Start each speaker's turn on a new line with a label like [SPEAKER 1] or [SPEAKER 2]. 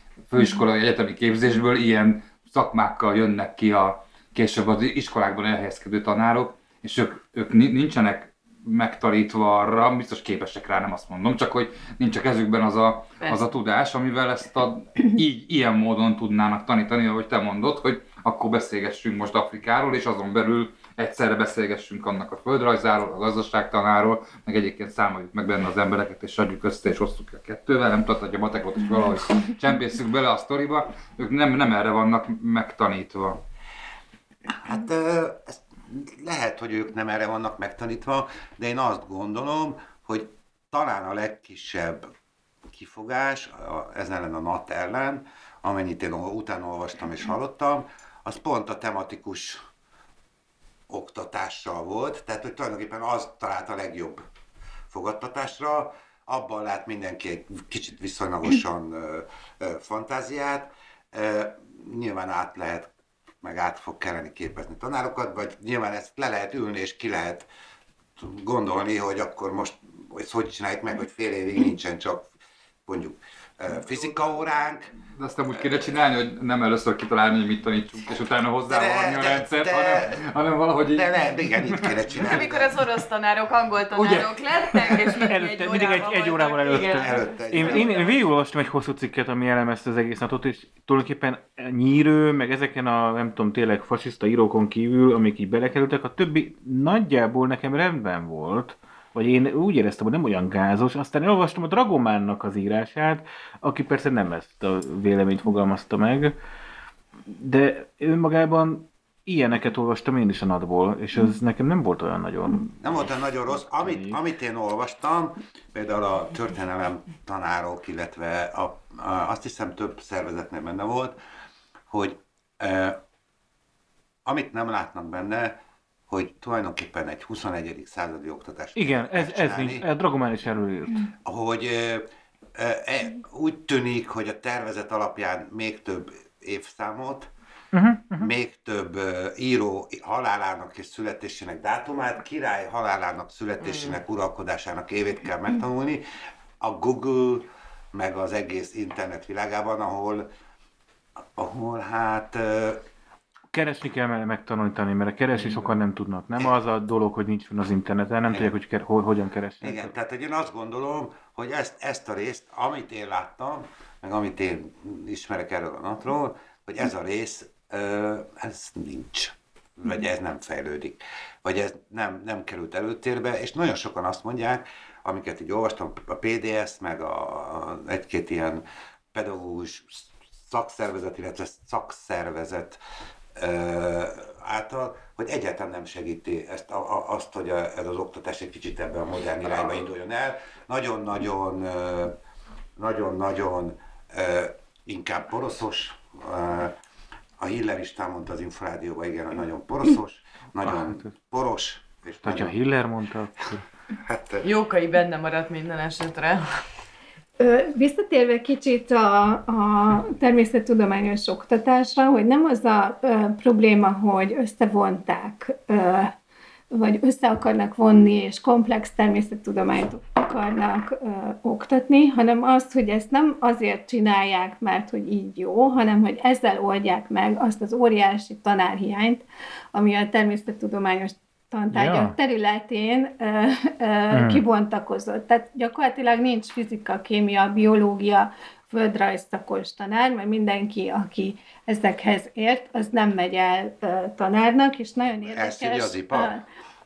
[SPEAKER 1] főiskolai egyetemi képzésből ilyen szakmákkal jönnek ki a később az iskolákban elhelyezkedő tanárok, és ők, ők ni- nincsenek megtanítva arra, biztos képesek rá, nem azt mondom, csak hogy nincs a kezükben az a, az a tudás, amivel ezt a, így, ilyen módon tudnának tanítani, ahogy te mondod, hogy akkor beszélgessünk most Afrikáról, és azon belül egyszerre beszélgessünk annak a földrajzáról, a gazdaságtanáról, meg egyébként számoljuk meg benne az embereket, és adjuk össze, és osztjuk ki a kettővel, nem hogy a matekot is valahogy csempészünk bele a sztoriba, ők nem, nem erre vannak megtanítva.
[SPEAKER 2] Hát ez lehet, hogy ők nem erre vannak megtanítva, de én azt gondolom, hogy talán a legkisebb kifogás a, ez ellen a NAT ellen, amennyit én utána olvastam és hallottam, az pont a tematikus oktatással volt, tehát hogy tulajdonképpen az talált a legjobb fogadtatásra, abban lát mindenki egy kicsit viszonylagosan ö, ö, fantáziát, Ö, nyilván át lehet, meg át fog kelleni képezni tanárokat, vagy nyilván ezt le lehet ülni, és ki lehet gondolni, hogy akkor most ezt hogy csináljuk meg, hogy fél évig nincsen csak mondjuk fizika óránk,
[SPEAKER 1] De azt nem úgy kéne csinálni, hogy nem először kitalálni, hogy mit tanítsunk, és utána hozzávarni a rendszert,
[SPEAKER 2] de-
[SPEAKER 1] hanem, hanem valahogy így...
[SPEAKER 2] de nem, igen, itt kéne csinálni.
[SPEAKER 3] Amikor az orosz tanárok, angol tanárok lettek, és mindig
[SPEAKER 4] Előtte,
[SPEAKER 3] egy
[SPEAKER 4] mindig egy, egy órával előtte.
[SPEAKER 3] igen.
[SPEAKER 2] Előtte egy
[SPEAKER 4] Én, én, én végigolvastam egy hosszú cikket, ami elemezte az egész napot, és tulajdonképpen nyírő, meg ezeken a, nem tudom, tényleg fasiszta írókon kívül, amik így belekerültek, a többi nagyjából nekem rendben volt, vagy én úgy éreztem, hogy nem olyan gázos, aztán elolvastam a Dragománnak az írását, aki persze nem ezt a véleményt fogalmazta meg, de önmagában ilyeneket olvastam én is a nadból, és ez nekem nem volt olyan nagyon...
[SPEAKER 2] Nem volt olyan nagyon rossz. Amit, amit én olvastam, például a történelem tanárok, illetve a, a, azt hiszem több szervezetnél benne volt, hogy e, amit nem látnak benne, hogy tulajdonképpen egy 21. századi oktatás
[SPEAKER 4] Igen, ez, ez nincs, a Dragomán is erről írt.
[SPEAKER 2] hogy, ö, e, úgy tűnik, hogy a tervezet alapján még több évszámot,
[SPEAKER 4] Uh-huh,
[SPEAKER 2] uh-huh. még több ö, író halálának és születésének dátumát, király halálának, születésének, uralkodásának évét kell megtanulni. A Google, meg az egész internet világában, ahol, ahol hát ö,
[SPEAKER 4] Keresni kell me- megtanulítani, mert a keresni sokan nem tudnak. Nem az a dolog, hogy nincs az interneten, nem tudják, hogy ke- ho- hogyan keresni.
[SPEAKER 2] Igen, tehát hogy én azt gondolom, hogy ezt, ezt a részt, amit én láttam, meg amit én ismerek erről a natról, hogy ez a rész, ez nincs. Vagy ez nem fejlődik. Vagy ez nem, nem került előtérbe, és nagyon sokan azt mondják, amiket így olvastam, a PDS, meg a, egy-két ilyen pedagógus szakszervezet, illetve szakszervezet által, hogy egyáltalán nem segíti ezt, a, a, azt, hogy a, ez az oktatás egy kicsit ebben a modern irányba induljon el. Nagyon-nagyon, nagyon-nagyon inkább poroszos. A Hiller is mondta az Inforádióban, igen, hogy nagyon poroszos, nagyon poros, és
[SPEAKER 4] Tehát, ha
[SPEAKER 2] nagyon,
[SPEAKER 4] Hiller mondta, akkor...
[SPEAKER 2] hát,
[SPEAKER 3] Jókai benne maradt minden esetre.
[SPEAKER 5] Visszatérve kicsit a, a természettudományos oktatásra, hogy nem az a ö, probléma, hogy összevonták, ö, vagy össze akarnak vonni, és komplex természettudományt akarnak ö, oktatni, hanem az, hogy ezt nem azért csinálják, mert hogy így jó, hanem hogy ezzel oldják meg azt az óriási tanárhiányt, ami a természettudományos tantárgyak
[SPEAKER 4] Ja.
[SPEAKER 5] területén ö, ö,
[SPEAKER 4] Hmm.
[SPEAKER 5] kibontakozott. Tehát gyakorlatilag nincs fizika, kémia, biológia, földrajz szakos tanár, mert mindenki, aki ezekhez ért, az nem megy el ö, tanárnak, és nagyon érdekes.
[SPEAKER 2] Ezt az ipar?